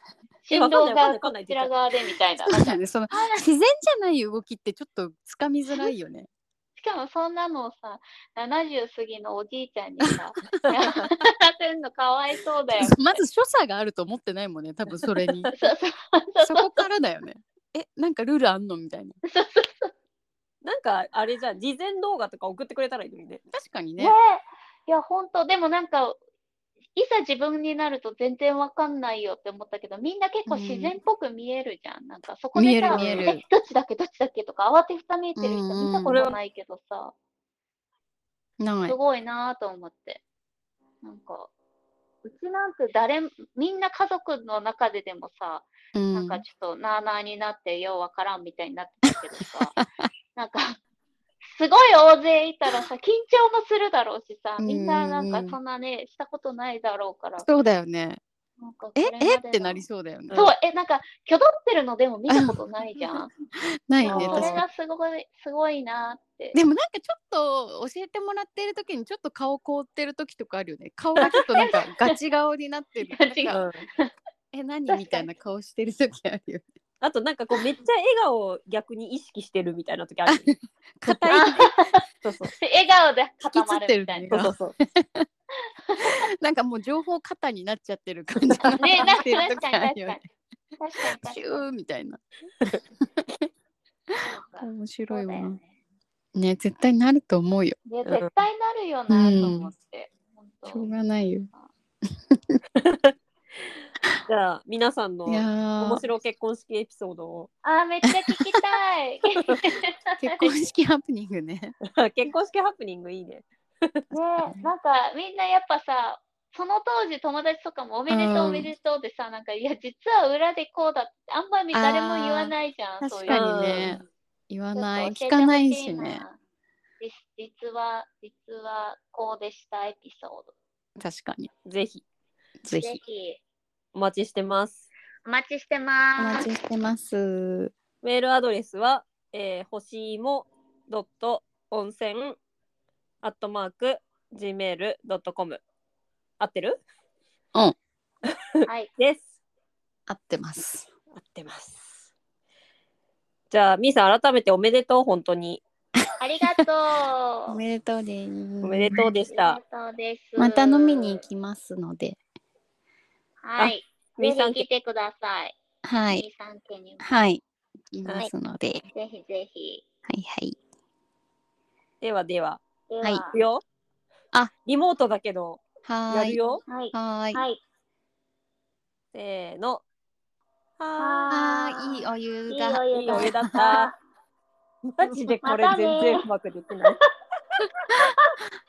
振わかんな動いわかんながいわかこんないちら側でみたいな。そうだね、その自然じゃない動きってちょっとつかみづらいよね。しかもそんなのをさ、70過ぎのおじいちゃんに さ、やらせんのかわいそうだよ。まず所作があると思ってないもんね、多分それに。そうそう そこからだよね。え、なんかルールあんのみたいな。なんかあれじゃん事前動画とか送ってくれたらいいのにね確かにねねえ。いや、ほんと、でもなんか、いざ自分になると全然わかんないよって思ったけど、みんな結構自然っぽく見えるじゃん。なんかそこ見でえさる見えるえ、どっちだっけ、どっちだっけとか慌てふためいてる人うんうん見たことないけどさ、なすい。ごいなぁと思って。なんか、うちなんて誰も、みんな家族の中ででもさ、うんなんかちょっとなーなーになってようわからんみたいになってたけど さ、なんか、すごい大勢いたらさ、緊張もするだろうしさ、みんななんうんうかんそんなね、したことないだろうから、そうだよね。なんかこえれまでのえってなりそうだよね。そう、え、なんか、挙動ってるのでも見たことないじゃん。ないでねもそ確れかに。がすごい、すごいなーって。でもなんかちょっと教えてもらってる時にちょっと顔凍ってる時とかあるよね。顔がちょっとなん かガチ顔になってる。ガチなんか顔え何確かにみたいな顔してる時あるよ。あとなんかこうめっちゃ笑顔を逆に意識してるみたいな時 あるよね硬いあそうそう笑顔で引固きつまってるみるたいねな。。そうそうなんかもう情報肩になっちゃってる感じになっね、なんかてる確時かにある確よかに ね。。確かに確かシにューみたいな。そうか面そ白ういだわよ。ね。ね絶対なると思うよ。いや、絶対なるよなと思って。ほんとしょうがないよ。じゃあ皆さんのいや面ー白結婚式エピソードを あー、めっちゃ聞きたい。 結婚式ハプニングね。結婚式ハプニングいいねね、なんかみんなやっぱさ、その当時友達とかもおめでとううんおめでとうでさ、なんかいや、実は裏でこうだって、あんまり誰も言わないじゃん、そ確ういうのかにね。言わちょっとない。教え聞てほかしないしね。実実は、実はこうでしたエピソ確かに。ぜひぜード。ぜひ。ひ、お待ちしてますお待ちしておま待ちす。してます。メールアドレスは、えー、ほしいも温泉アットマーク gmail.com 合ってるはい。 です合ってます。合ってますじゃあみーさん改めておめでとう本当にありがおとう。めでとうです。おおめでとうでした、ありがとうです。また飲みに行きますので。はい。みぜーさんひ来てください。は。はいさん家にも。はい。行きますので。はい、ぜひぜひ。はい、はい。ではではでは、はいくよあリモートだけどはやーるい。よはい。はーい。はい。せーのはははーーい。いいいお湯いが。ーいいいおお湯湯だだっった た。マジでこれまたね全然うまくできない